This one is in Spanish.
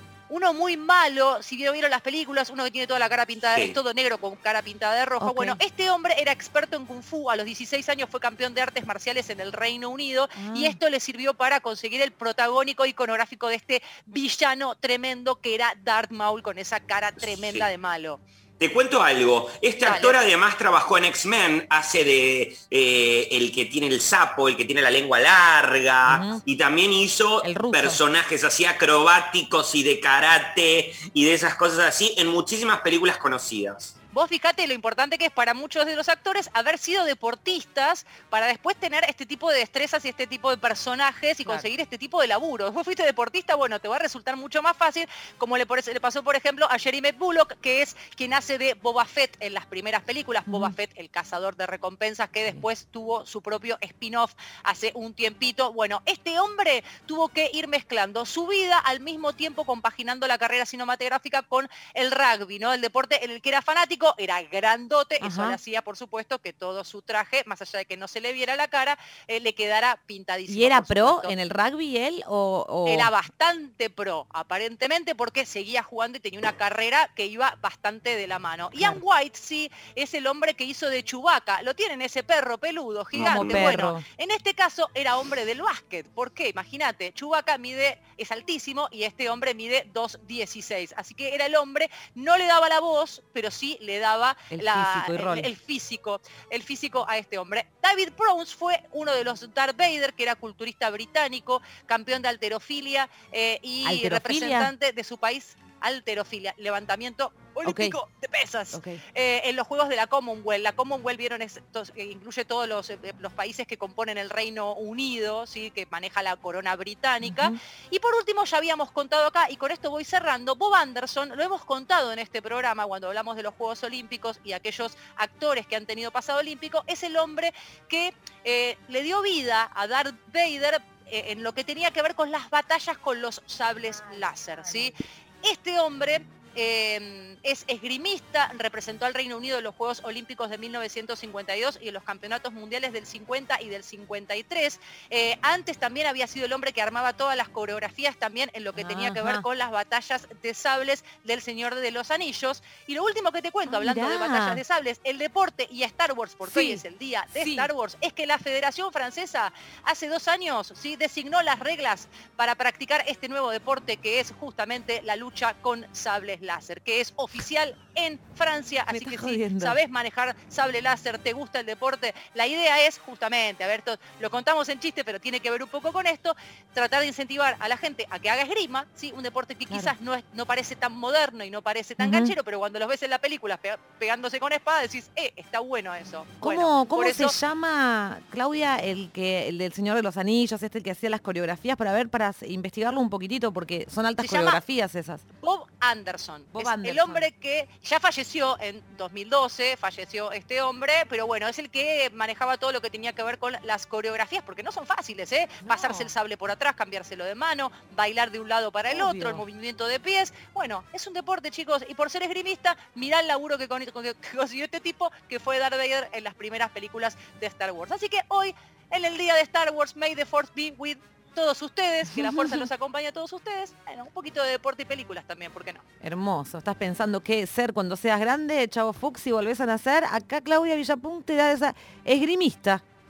uno muy malo, si vieron, vieron las películas, uno que tiene toda la cara pintada, Sí. es todo negro con cara pintada de rojo. Bueno, este hombre era experto en Kung Fu, a los 16 años fue campeón de artes marciales en el Reino Unido y Ah. esto le sirvió para conseguir el protagónico iconográfico de este villano tremendo que era Darth Maul con esa cara tremenda Sí. de malo. Te cuento algo. Este Dale. actor además trabajó en X-Men, hace de eh, el que tiene el sapo, el que tiene la lengua larga, y también hizo personajes así acrobáticos y de karate y de esas cosas así en muchísimas películas conocidas. Vos fíjate lo importante que es para muchos de los actores haber sido deportistas para después tener este tipo de destrezas y este tipo de personajes y Claro. conseguir este tipo de laburo. Vos fuiste deportista, bueno, te va a resultar mucho más fácil, como le, pasó, por ejemplo, a Jeremy Bullock, que es quien hace de Boba Fett en las primeras películas. Boba. Fett, el cazador de recompensas, que después tuvo su propio spin-off hace un tiempito. Bueno, este hombre tuvo que ir mezclando su vida al mismo tiempo compaginando la carrera cinematográfica con el rugby, ¿no? El deporte en el que era fanático, era grandote, eso le hacía, por supuesto, que todo su traje, más allá de que no se le viera la cara, eh, le quedara pintadísimo. ¿Y era pro supuesto. en el rugby él o...? o- Era bastante pro, aparentemente, porque seguía jugando y tenía una carrera que iba bastante de la mano. Claro. Ian White, sí, es el hombre que hizo de Chubaca. Lo tienen ese perro peludo, gigante. perro. Bueno, en este caso era hombre del básquet. ¿Por qué? Imagínate, Chubaca mide, es altísimo y este hombre mide 2.16. Así que era el hombre, no le daba la voz, pero sí le daba El la- físico el- el físico, el físico a este hombre. David Prowse fue uno de los Darth Vader, que era culturista británico, campeón de alterofilia eh, y ¿Alterofilia? representante de su país. Alterofilia, levantamiento olímpico de pesas. Eh, en los Juegos de la Commonwealth. La Commonwealth vieron estos, eh, incluye todos los, eh, los países que componen el Reino Unido, ¿sí? que maneja la corona británica. Y por último, ya habíamos contado acá, y con esto voy cerrando, Bob Anderson, lo hemos contado en este programa cuando hablamos de los Juegos Olímpicos y aquellos actores que han tenido pasado olímpico, es el hombre que eh, le dio vida a Darth Vader eh, en lo que tenía que ver con las batallas con los sables láser, ¿sí? Este hombre eh, es esgrimista, representó al Reino Unido en los Juegos Olímpicos de 1952 y en los Campeonatos Mundiales del 50 y del 53. Eh, antes también había sido el hombre que armaba todas las coreografías también en lo que tenía que ver con las batallas de sables del Señor de los Anillos. Y lo último que te cuento, Ah, hablando de batallas de sables, el deporte y Star Wars, porque Sí, hoy es el día de sí. Star Wars, es que la Federación Francesa hace dos años ¿sí? designó las reglas para practicar este nuevo deporte que es justamente la lucha con sables láser, que es oficial en Francia. Así que si sabés manejar sable láser, te gusta el deporte, la idea es justamente, a ver, to- lo contamos en chiste, pero tiene que ver un poco con esto, tratar de incentivar a la gente a que haga esgrima, ¿sí? un deporte que Claro. quizás no, es, no parece tan moderno y no parece tan Ujú. ganchero, pero cuando los ves en la película pe- pegándose con espada, decís, eh, está bueno eso. ¿Cómo, Bueno, cómo se eso- llama, Claudia, el que el del Señor de los Anillos, este el que hacía las coreografías, para ver, para investigarlo un poquitito, porque son altas Se coreografías esas. Bob Anderson. Bob es el hombre que ya falleció en 2012, falleció este hombre, pero bueno, es el que manejaba todo lo que tenía que ver con las coreografías, porque no son fáciles, ¿eh? No. Pasarse el sable por atrás, cambiárselo de mano, bailar de un lado para el Obvio. otro, el movimiento de pies. Bueno, es un deporte, chicos, y por ser esgrimista, mirá el laburo que, con- que- que consiguió este tipo, que fue Darth Vader en las primeras películas de Star Wars. Así que hoy, en el día de Star Wars, May the Force be with todos ustedes, que la fuerza los acompañe a todos ustedes. Bueno, un poquito de deporte y películas también, ¿por qué no? Hermoso. ¿Estás pensando qué ser cuando seas grande, Chavo y volvés a nacer? Acá Claudia Villapun te da esa esgrimista.